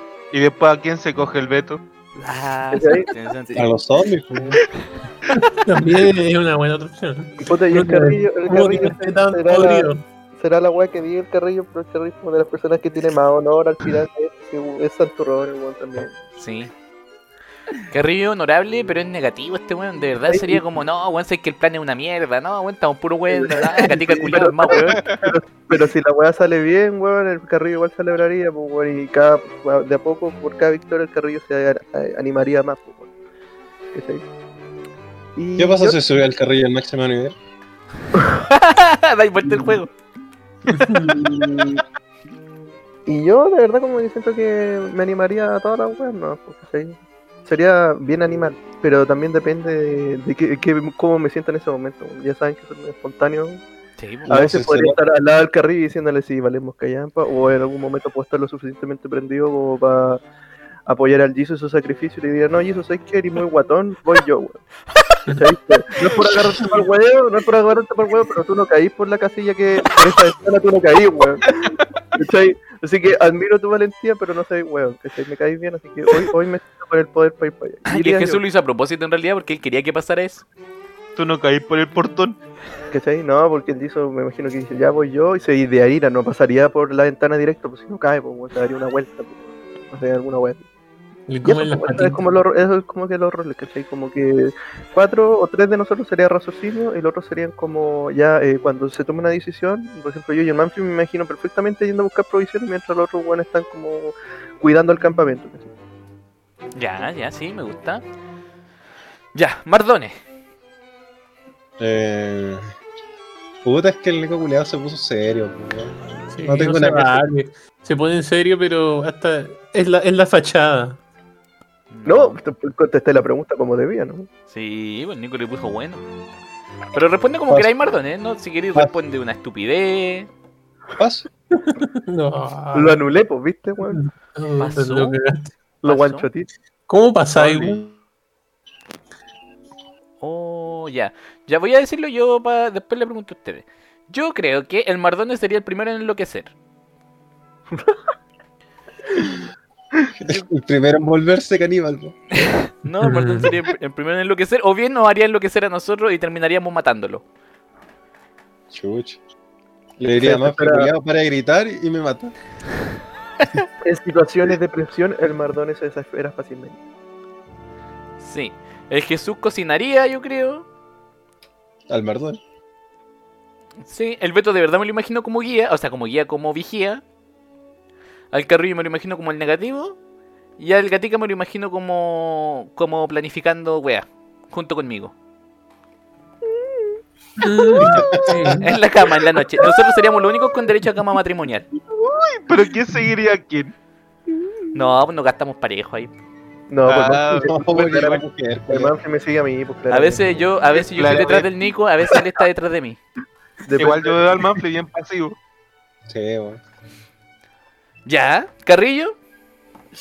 y después a quién se coge el veto. Ah, ¿Cachai? sí, sí, sí. A los zombies, pues. También es una buena otra opción. y, puta, y el carrillo, el ¿Cómo tiene carrillo este tan será la- podrido? será la weá que vive el carrillo, pero el carrillo es como de las personas que tiene más honor al final, es, es santurrón, el weón, también. Sí. Carrillo honorable, pero es negativo este weón. De verdad Sí. sería como, no, weón, sé que el plan es una mierda. No, weón, estamos puro weón. Ah, catica culiao, el más weón. Pero si la weá sale bien, weón, el carrillo igual celebraría, pues, weón, y cada, de a poco, por cada victoria, el carrillo se a- a- animaría más, pues, weón. ¿Cachai? Y ¿Qué pasa yo- si sube al carrillo el máximo nivel? Dais vuelta el juego. Y yo, de verdad, como que siento que me animaría a todas las weas, ¿no? Pues, ¿cachai? Sería bien animal, pero también depende de, de qué- qué- cómo me sienta en ese momento. Ya saben que soy espontáneo. Sí, A No, veces sí, podría sí. estar al lado del carril diciéndole si valemos callampa, o en algún momento puedo estar lo suficientemente prendido como para apoyar al Jesus en su sacrificio y le diría, no, Jesus, es que eres muy guatón, voy yo, weón. ¿Cachai? No es por agarrarte por el huevo, no es por agarrarte por el huevo, pero tú no caís por la casilla que, por esta ventana tú no caís, weón. ¿Cachai? Así que admiro tu valentía, pero no soy weón, ¿cachai? Me caís bien, así que hoy, hoy me siento con el poder para ir para allá. Y Diría es que yo, eso lo hizo a propósito en realidad porque él quería que pasara eso. Tú no caí por el portón. ¿Cachai? No, porque el diso me imagino que dice, ya voy yo, y se idearía, no pasaría por la ventana directa, pues si no cae, pues bueno, se daría una vuelta, pues, no sé, alguna vuelta. Le Y eso, comen las pues, es patitas. como los ro- eso es como que los roles, ¿cachai? Como que cuatro o tres de nosotros sería raciocinio, y los otros serían como ya eh, cuando se toma una decisión, por ejemplo yo y el Manfred me imagino perfectamente yendo a buscar provisiones mientras los otros buenos están como cuidando el campamento, ¿cachai? Ya, ya, sí, me gusta. Ya, Mardones. Eh... Puta, es que el Nico culiado se puso serio, pues, weón. Sí, no tengo se nada que vale. Se pone en serio, pero hasta es la, es la fachada. No, te- contesté la pregunta como debía, ¿no? Sí, pues Nico le puso bueno. Pero responde como Paso. queráis, Mardones. No, si queréis Paso. responde una estupidez. Paso. No. Lo anulé, pues, ¿viste, weón? No, pasó. lo cagaste. Lo Pasó. guanchoté. ¿Cómo pasáis? Oh, ya. Ya voy a decirlo yo para después le pregunto a ustedes. Yo creo que el Mardones sería el primero en enloquecer. El primero en volverse caníbal, po. No, el Mardones sería el el primero en enloquecer. O bien nos haría enloquecer a nosotros y terminaríamos matándolo. Chuch. Le diría Sí, más pero- peculiado para de gritar y me mata. En situaciones de presión, el Mardones se desespera fácilmente. Sí. El Jesús cocinaría, yo creo. Al mardón. Sí, el Beto de verdad me lo imagino como guía, o sea, como guía, como vigía. Al Carrillo me lo imagino como el negativo. Y al Gatica me lo imagino como, como planificando, wea, junto conmigo. Mm. En la cama, en la noche. Nosotros seríamos los únicos con derecho a cama matrimonial. ¿Pero quién seguiría a quién? No, pues nos gastamos parejo ahí. No, Ah, pues, No, Manfred- pues, porque era claramente- mujer, el culiao. Manfred me sigue a mí, pues claro. A veces yo, a veces yo estoy detrás del Nico, a veces él está detrás de mí. Depende- Igual yo veo al Manfred bien pasivo. Sí, weón. Ya, Carrillo,